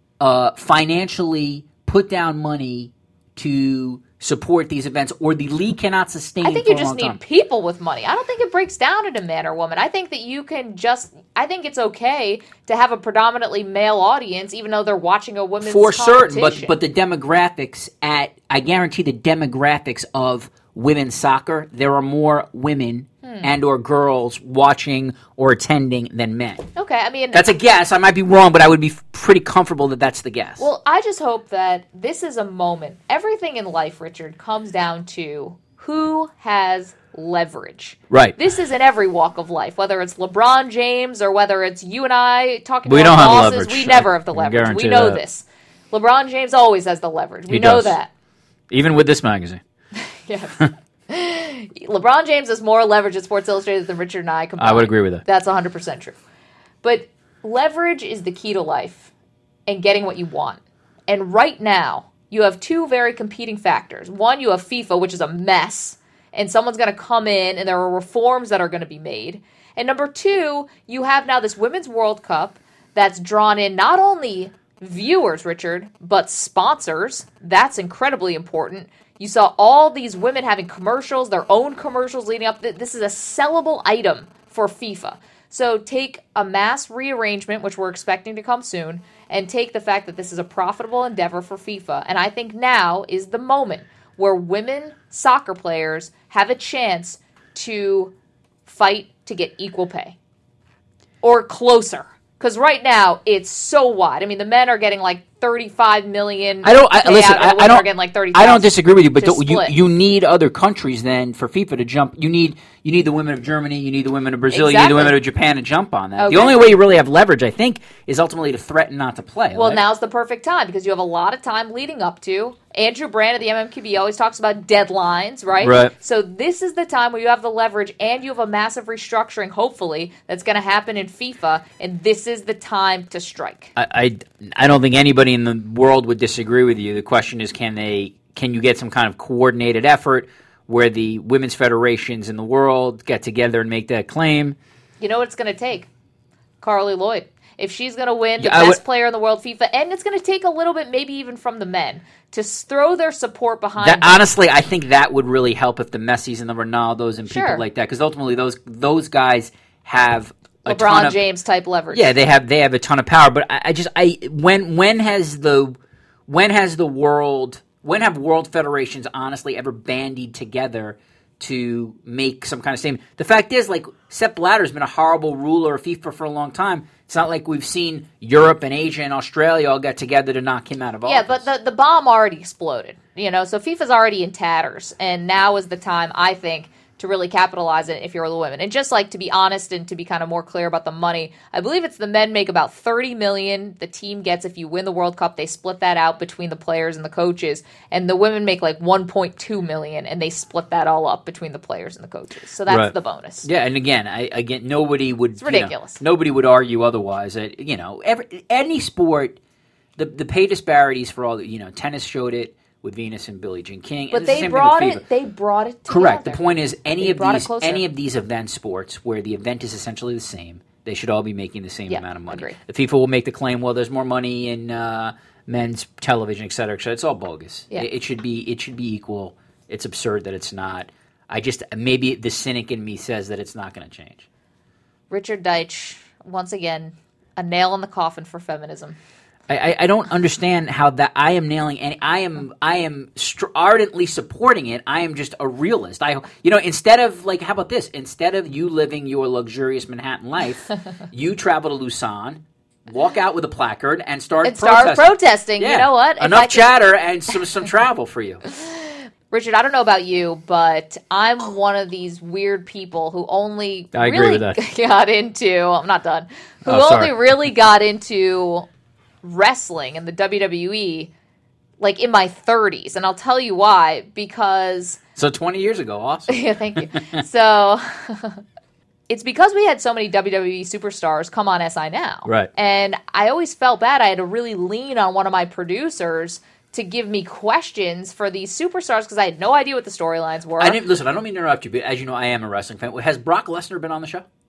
uh, financially put down money to support these events, or the league cannot sustain. I think you just need time. people with money. I don't think it breaks down into man or woman. I think that you can just. I think it's okay to have a predominantly male audience, even though they're watching a women's for certain, but but the demographics at I guarantee the demographics of women's soccer there are more women. Hmm. and or girls watching or attending than men. okay. I mean, That's a guess. I might be wrong, but I would be f- pretty comfortable that that's the guess. Well, I just hope that this is a moment. Everything in life, Richard, comes down to who has leverage. Right. This is in every walk of life, whether it's LeBron James or whether it's you and I talking We to our don't have bosses. leverage. We never have the leverage. We know that. this. LeBron James always has the leverage. We He know does. that. Even with this magazine. Yes. LeBron James has more leverage at Sports Illustrated than Richard and I combined. I would agree with that. That's 100% true. But leverage is the key to life and getting what you want. And right now, you have two very competing factors. One, you have FIFA, which is a mess, and someone's going to come in and there are reforms that are going to be made. And number two, you have now this Women's World Cup that's drawn in not only viewers, Richard, but sponsors. That's incredibly important. You saw all these women having commercials, their own commercials leading up. Th- This is a sellable item for FIFA. So take a mass rearrangement, which we're expecting to come soon, and take the fact that this is a profitable endeavor for FIFA. And I think now is the moment where women soccer players have a chance to fight to get equal pay or closer. Because right now it's so wide. I mean, the men are getting like thirty-five million. I don't. I, listen. I, I don't. getting like thirty. I don't disagree with you, but don't- you you need other countries then for FIFA to jump. You need you need the women of Germany, you need the women of Brazil, you need the women of Japan to jump on that. Okay. The only way you really have leverage, I think, is ultimately to threaten not to play. Well, right? now's the perfect time because you have a lot of time leading up to. Andrew Brandt of the MMQB always talks about deadlines, right? Right. So this is the time where you have the leverage and you have a massive restructuring, hopefully, that's going to happen in FIFA, and this is the time to strike. I, I I don't think anybody in the world would disagree with you. The question is, can they can you get some kind of coordinated effort where the women's federations in the world get together and make that claim? You know what it's going to take? Carli Lloyd. If she's going to win the Yeah, best would- player in the world FIFA, and it's going to take a little bit, maybe even from the men, to throw their support behind. That, honestly, I think that would really help if the Messis and the Ronaldos and Sure. people like that, because ultimately those those guys have LeBron of, James type leverage. Yeah, they have they have a ton of power. But I, I just I when when has the when has the world when have world federations honestly ever bandied together to make some kind of statement? The fact is, like Sepp Blatter has been a horrible ruler of FIFA for a long time. It's not like we've seen Europe and Asia and Australia all get together to knock him out of office. Yeah, but the, the bomb already exploded. You know, so FIFA's already in tatters, and now is the time, I think, to really capitalize it if you're the women. And just like to be honest and to be kind of more clear about the money, I believe it's the men make about 30 million the team gets if you win the World Cup. They split that out between the players and the coaches, and the women make like 1.2 million and they split that all up between the players and the coaches. So that's Right. the bonus. Yeah, and again, I again nobody would it's ridiculous. nobody would argue otherwise. That you know, every, any sport, the the pay disparities for all the you know, tennis showed it with Venus and Billie Jean King. But the they with brought it they brought it together. Correct. The point is, any They of these any of these event sports where the event is essentially the same, they should all be making the same Yeah, amount of money. agree. The FIFA will make the claim, well, there's more money in uh, men's television, et cetera, et cetera. It's all bogus. Yeah. It, it should be it should be equal. It's absurd that it's not. I just maybe the cynic in me says that it's not going to change. Richard Deitsch, once again, a nail in the coffin for feminism. I, I, don't understand how that I am nailing any. I am I am str- ardently supporting it. I am just a realist. I you know instead of like how about this? Instead of you living your luxurious Manhattan life, you travel to Lausanne, walk out with a placard, and start And start protesting. protesting. Yeah. You know what? If Enough could- chatter and some some travel for you. Richard, I don't know about you, but I'm one of these weird people who only I agree really with that. got into. I'm not done. Oh, who Oh, only really got into wrestling and the WWE like in my 30s, and I'll tell you why. Because So twenty years ago, awesome. yeah, thank you. so it's because we had so many WWE superstars come on SI now. Right. And I always felt bad. I had to really lean on one of my producers to give me questions for these superstars because I had no idea what the storylines were. I didn't listen. I don't mean to interrupt you, but as you know, I am a wrestling fan. Has Brock Lesnar been on the show?